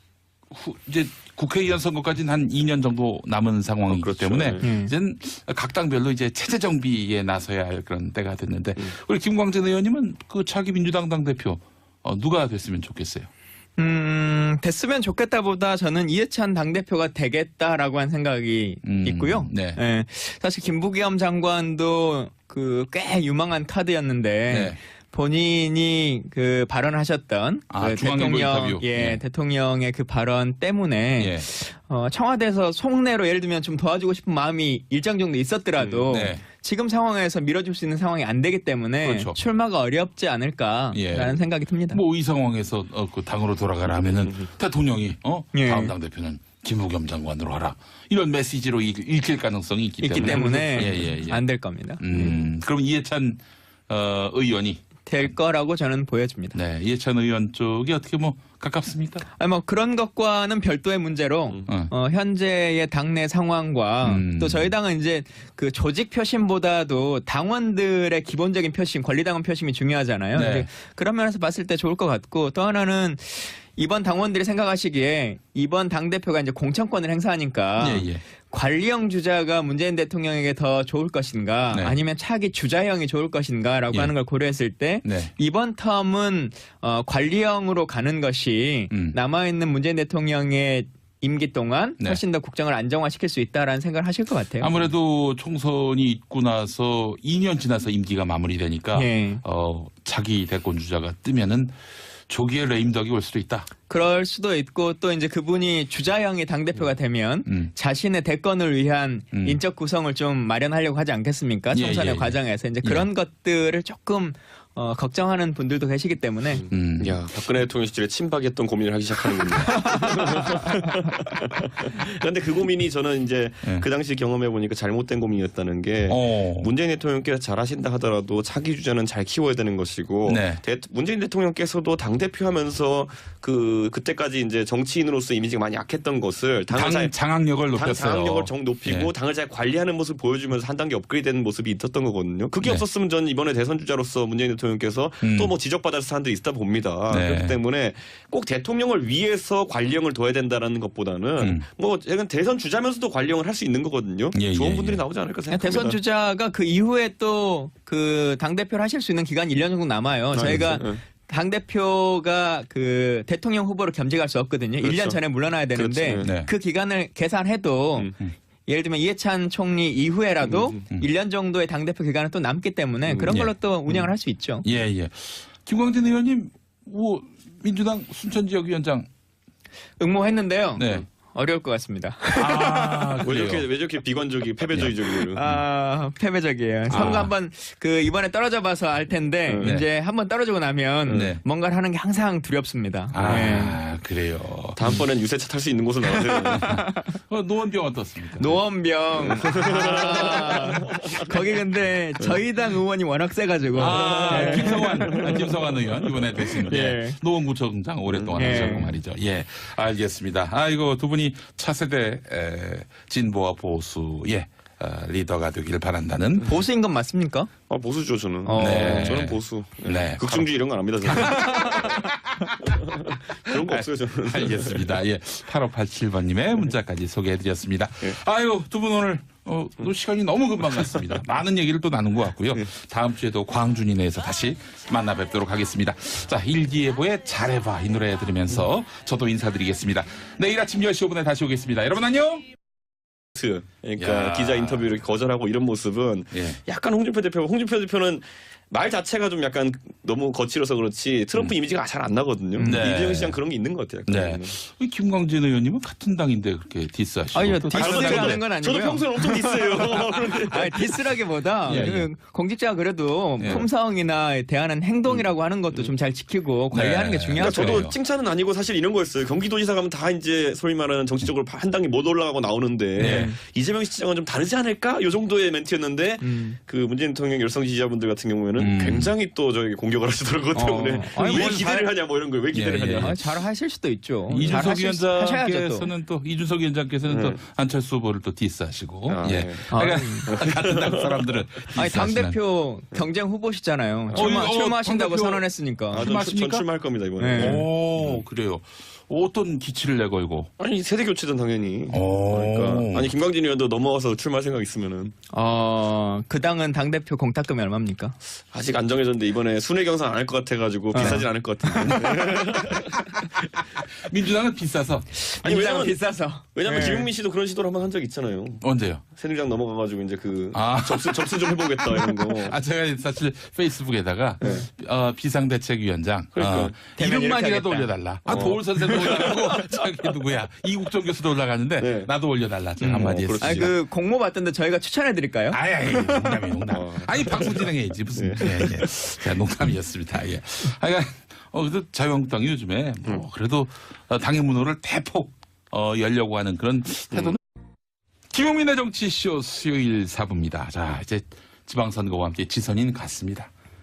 후, 이제 국회의원 선거까지는 한 2년 정도 남은 상황이기 어, 그렇죠. 때문에 예. 이제는 각 당별로 이제 체제 정비에 나서야 할 그런 때가 됐는데 음. 우리 김광진 의원님은 그 차기 민주당 당 대표 어, 누가 됐으면 좋겠어요. 음, 됐으면 좋겠다보다 저는 이해찬 당대표가 되겠다라고 한 생각이 음, 있고요. 네. 예, 사실 김부겸 장관도 그 꽤 유망한 카드였는데 네. 본인이 그 발언하셨던 아, 그 중앙일보 대통령 인터뷰. 예, 예. 대통령의 그 발언 때문에 예. 어, 청와대에서 속내로 예를 들면 좀 도와주고 싶은 마음이 일정 정도 있었더라도 음, 네. 지금 상황에서 밀어줄 수 있는 상황이 안 되기 때문에 그렇죠. 출마가 어렵지 않을까라는 예. 생각이 듭니다. 뭐 이 상황에서 어, 그 당으로 돌아가라 하면은 대통령이 어 예. 다음 당 대표는 김부겸 장관으로 하라 이런 메시지로 읽, 읽힐 가능성이 있기, 있기 때문에 예, 예, 예. 안될 겁니다. 음, 그럼 이해찬 어, 의원이 될 거라고 저는 보여집니다. 네 이해찬 의원 쪽이 어떻게 뭐 가깝습니까? 아니 뭐 그런 것과는 별도의 문제로 어. 어, 현재의 당내 상황과 음. 또 저희 당은 이제 그 조직 표심보다도 당원들의 기본적인 표심, 권리당원 표심이 중요하잖아요. 네. 그런 면에서 봤을 때 좋을 것 같고 또 하나는 이번 당원들이 생각하시기에 이번 당 대표가 이제 공천권을 행사하니까 예, 예. 관리형 주자가 문재인 대통령에게 더 좋을 것인가 네. 아니면 차기 주자형이 좋을 것인가라고 예. 하는 걸 고려했을 때 네. 이번 텀은 어, 관리형으로 가는 것이 음. 남아 있는 문재인 대통령의 임기 동안 네. 훨씬 더 국정을 안정화시킬 수 있다라는 생각을 하실 것 같아요. 아무래도 총선이 있고 나서 2년 지나서 임기가 마무리되니까 예. 어, 자기 대권 주자가 뜨면은 조기에 레임덕이 올 수도 있다. 그럴 수도 있고 또 이제 그분이 주자형이 당 대표가 되면 음. 자신의 대권을 위한 음. 인적 구성을 좀 마련하려고 하지 않겠습니까? 예, 총선의 예, 예. 과정에서 이제 그런 것들을 조금 어, 걱정하는 분들도 계시기 때문에 음. 야, 박근혜 대통령 시절에 친박이었던 고민을 하기 시작하는군요. 그런데 그 고민이 저는 이제 예. 그 당시 경험해 보니까 잘못된 고민이었다는 게 어. 문재인 대통령께서 잘하신다 하더라도 차기 주자는 잘 키워야 되는 것이고 네. 대- 문재인 대통령께서도 당 대표하면서 그 그때까지 이제 정치인으로서 이미지가 많이 약했던 것을 당을 당 잘 장악력을 당 높였어요. 장악력을 정 높이고 예. 당을 잘 관리하는 모습 보여주면서 한 단계 업그레이드되는 모습이 있었던 거거든요. 그게 네. 없었으면 전 이번에 대선 주자로서 문재인 대통령께서 음. 또뭐 지적받을 사안들이 있다 봅니다. 네. 그렇기 때문에 꼭 대통령을 위해서 관리형을 둬야 된다라는 것보다는 음. 뭐 약간 대선 주자면서도 관리형을 할 수 있는 거거든요. 예, 좋은 예, 분들이 예. 나오지 않을까 생각합니다. 대선 주자가 그 이후에 또 그 당 대표를 하실 수 있는 기간이 1년 정도 남아요. 저희가 그렇죠. 당 대표가 그 대통령 후보로 겸직할 수 없거든요. 그렇죠. 1년 전에 물러나야 되는데 그렇지. 네. 그 기간을 계산해도 음. 예를 들면 이해찬 총리 이후에라도 음, 음. 1년 정도의 당 대표 기간은 또 남기 때문에 음, 그런 예. 걸로 또 운영을 할 수 있죠. 예, 예. 김광진 의원님, 뭐 민주당 순천 지역 위원장 응모했는데요. 네. 어려울 것 같습니다. 아, 왜 그래요. 저렇게 왜 저렇게 비관적이 패배주의적이에요? 아 패배적이에요. 선거 아. 한번 그 이번에 떨어져 봐서 알 텐데 네. 이제 한번 떨어지고 나면 네. 뭔가를 하는 게 항상 두렵습니다. 아, 네. 그래요. 다음번엔 유세차 탈 수 있는 곳으로 나가세요. 어, 노원병 어떻습니까? 노원병. 아, 거기 근데 저희 당 의원이 워낙 세가지고. 아, 네. 김성환, 아, 김성환 의원 이번에 되신 예. 예. 노원구청장 오랫동안 예. 하셨고 말이죠. 예, 알겠습니다. 아이고 두 분이 차세대 에, 진보와 보수의 어, 리더가 되길 바란다는. 보수인 건 맞습니까? 아 보수죠 저는. 어. 네. 저는 보수. 네. 극중주의 이런 거안 합니다 저는. 그런 거 없어요 저는. 알겠습니다. 예, 8587번님의 문자까지 소개해드렸습니다. 예. 아유 두 분 오늘 어, 또 시간이 너무 금방 갔습니다. 많은 얘기를 또 나눈 것 같고요. 다음 주에도 광준이네에서 다시 만나 뵙도록 하겠습니다. 자, 일기예보의 잘해봐 이 노래 들으면서 저도 인사드리겠습니다. 내일 아침 10시 5분에 다시 오겠습니다. 여러분 안녕! 그러니까 야. 기자 인터뷰를 거절하고 이런 모습은 예. 약간 홍준표 대표, 홍준표 대표는 말 자체가 좀 약간 너무 거칠어서 그렇지 트럼프 이미지가 잘 안 나거든요. 네. 이재명 시장 그런 게 있는 것 같아요. 네. 이 김광진 의원님은 같은 당인데 그렇게 디스하시고. 아니요, 또 디스 다른 저도- 하는 건 아니고요. 저도 평소에 엄청 디스해요. 그런데 아, 디스라기보다 예, 예. 그 공직자가 그래도 예. 품성이나 대하는 행동이라고 하는 것도 좀 잘 지키고 관리하는 네. 게 그러니까 중요하죠. 그래요. 저도 칭찬은 아니고 사실 이런 거였어요. 경기도지사 가면 다 이제 소위 말하는 정치적으로 한 당이 못 올라가고 나오는데 네. 이재명 시장은 좀 다르지 않을까? 요 정도의 멘트였는데 음. 그 문재인 대통령 열성 지지자분들 같은 경우에는 음. 굉장히 또 저에게 공격을 하시더라고요. 어. 때문에 아니, 왜뭘 기대를 잘- 하냐 뭐 이런 거왜 기대를 예, 예. 하냐. 아, 잘 하실 수도 있죠. 잘 이준석 하셔야죠 또. 위원장께서는 또 이준석 위원장께서는 또 안철수 후보를 또 디스하시고 아, 예. 네. 그러니까 같은 당 사람들은 아니 당. 대표 경쟁 후보시잖아요. 출마, 어, 출마하신다고 당대표- 선언했으니까. 아, 전? 전 출마할 겁니다 이번에. 네. 오 그래요. 어떤 기치를 내걸고. 아니 세대 교체든 당연히. 오. 그러니까 아니 김광진 의원도 넘어가서 출마할 생각 있으면은 어, 그 당은 당 대표 공탁금이 얼마입니까? 아직 안 정해졌는데 이번에 순회 경선 안 할 것 같아가지고 비싸진 않을 것 같은데. 민주당은 비싸서 아니, 민주당은 왜냐면- 비싸서. 왜냐면 네. 김용민 씨도 그런 시도를 한번 한 적 있잖아요. 언제요? 새누리당 넘어가가지고 이제 그 아. 접수 접수 좀 해보겠다 이런 거. 아 제가 사실 페이스북에다가 네. 어, 비상대책위원장 그러니까. 어, 대면 이름만이라도 이렇게 올려달라. 아 어. 도울 선생도 올라가고 저기 누구야 이국정 교수도 올라가는데 네. 나도 올려달라. 제가 한마디 어, 했습니다. 아니 그 공모 받던데 저희가 추천해 드릴까요? 아이, 아이, 농담이 농담. 어. 아니 방송 진행해야지 무슨. 예, 예. 자 농담이었습니다. 예. 하여간 어 그래도 자유한국당이 요즘에 뭐 그래도 어, 당의 문호를 대폭 어, 열려고 하는 그런 태도는. 김용민의 정치쇼 수요일 4부입니다. 자 이제 지방선거와 함께 지선인 갔습니다.